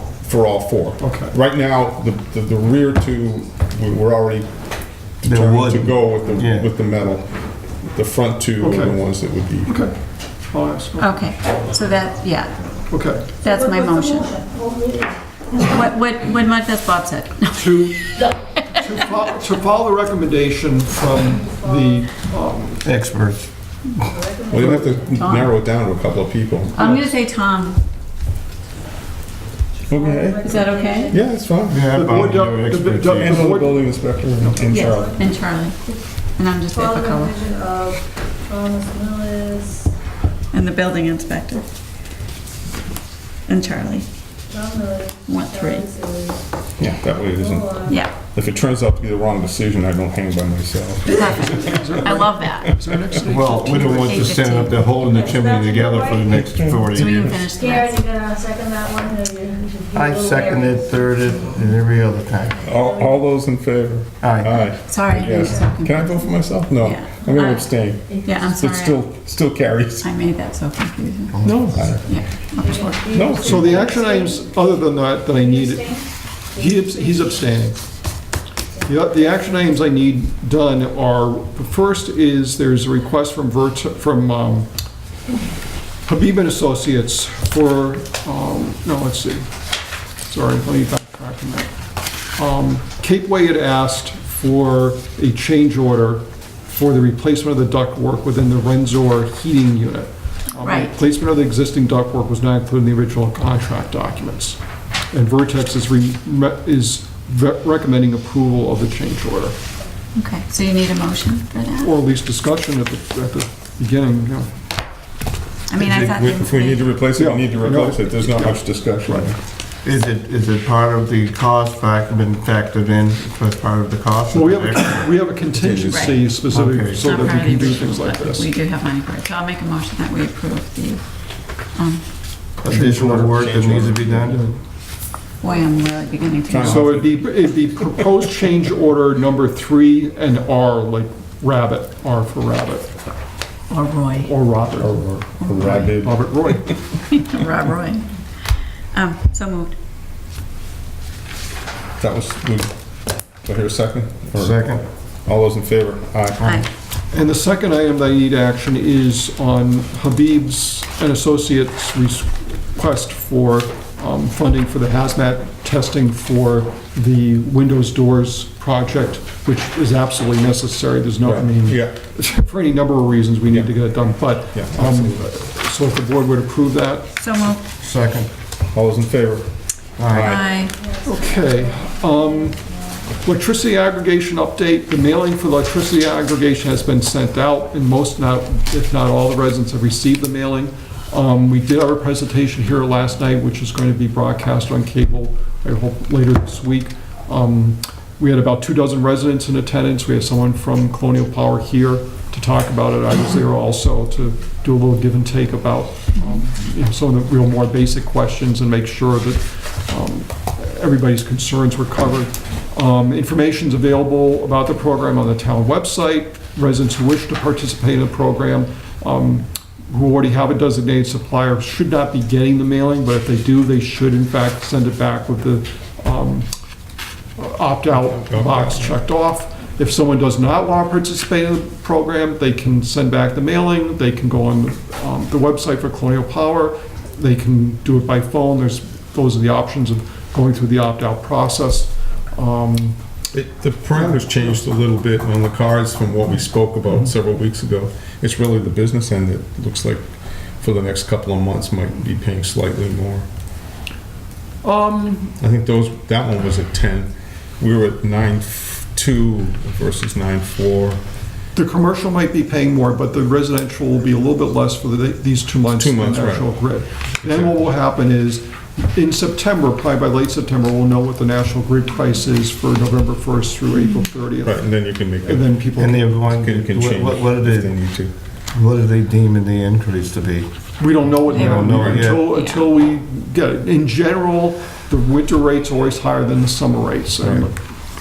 for all four. Okay. Right now, the, the, the rear two, we were already determined to wood. go with the, Yeah. with the metal. The front two are Okay. the ones that would be. Okay, I'll ask. Okay, so that, yeah, Okay, that's my motion. What, what, what much as Bob said. to, to follow, to follow the recommendation from the, um, experts. Well, you have to narrow it down to a couple of people. I'm gonna say Tom, Okay. is that okay? Yeah, it's fine. Yeah, The board Bob, doc- your the- the- expertise. doc- And the building inspector and Charlie. Yes, and Charlie. And I'm just there Follow for the color. vision of Thomas Millis, And the building inspector. And Charlie, John Millis. want three. Charles Seeley, Yeah, that way it Paul isn't. Lawrence, Yeah, If it turns out to be the wrong decision, I don't hang by myself. perfect. I love that. is there next thing? Well, we don't want you standing up there holding the chimney together for the next 40 So we can years. finish the Karen, rest. you gonna second that one, or you- you? should be a I little seconded, wary. thirded, and every other time. All, all those in favor? Aye. Aye. Sorry. I was Yes. talking. Can I vote for myself? No. Yeah. I'm Aye. gonna abstain. Yeah, I'm It sorry. still, still carries. I made that so confusing. No. Yeah. No. So the action items, other than that, that I need, he abs- he's abstaining. The, the action items I need done are, the first is, there's a request from Vert, from um, Habib and Associates for, um, no, let's see, sorry, let me backtrack on that. Um, Cape Way had asked for a change order for the replacement of the ductwork within the Renzor heating unit. Um, Right. Replacement of the existing ductwork was not included in the original contract documents. And Vertex is, re- re- is ve- recommending approval of the change order, Okay, so you need a motion for that? or at least discussion at the, at the beginning, you know. I mean, I thought. they- If we need to replace it, we need to Yeah. replace it. There's not much discussion. Is it, is it part of the cost factor been factored in as part of the cost? Well, we have, a- we have a contingency specific, Okay. so that Not we part of the can do original, things like but this. We do have money for it, so I'll make a motion that we approve the, um, Additional work that needs to be done? boy, I'm really beginning to. know. So it'd be, it'd be proposed change order number three and R, like rabbit, R for rabbit, Or Roy, or Robert, Or rabid. Robert Roy. Rob Roy. Um, so moved. That was, we- do I hear a second? Or- Second? All those in favor? Aye. Aye. And the second item that I need action is on Habib's and Associates' request for um, funding for the hazmat testing for the windows, doors project, which is absolutely necessary. There's no, I mean, Yeah, for any number of reasons, we need to get it done, but, Yeah, um, so if the board would approve that, So moved. Second. all those in favor? Aye. Aye. okay. Um, Electricity aggregation update, the mailing for electricity aggregation has been sent out, and most, not if not all, the residents have received the mailing. Um, We did our presentation here last night, which is going to be broadcast on cable, I hope, later this week. Um, We had about two dozen residents in attendance, we had someone from Colonial Power here to talk about it, I was there also to do a little give and take about um, you know, some of the real more basic questions and make sure that um, everybody's concerns were covered. Um, Information's available about the program on the town website. Residents who wish to participate in the program, um, who already have a designated supplier, should not be getting the mailing, but if they do, they should in fact send it back with the um, opt-out box checked off. If someone does not want to participate in the program, they can send back the mailing, they can go on um, the website for Colonial Power, they can do it by phone, there's, those are the options of going through the opt-out process. Um, It- The parameters changed a little bit on the cards from what we spoke about several weeks ago. It's really the business end that looks like for the next couple of months might be paying slightly more. Um, I think those, that one was at 10. We were at 9.2 versus 9.4. The commercial might be paying more, but the residential will be a little bit less for the- these two months. Two than months, right. National Grid. Then what will happen is, in September, probably by late September, we'll know what the National Grid price is for November 1st through April 30th. Right, and then you can make, And it- then people, And they have one, you can what- change what, what did if they they, need to. what did they deem in the increase to be? we don't know it They now don't know it yet. until, until we get it. In general, the winter rate's always higher than the summer rates. And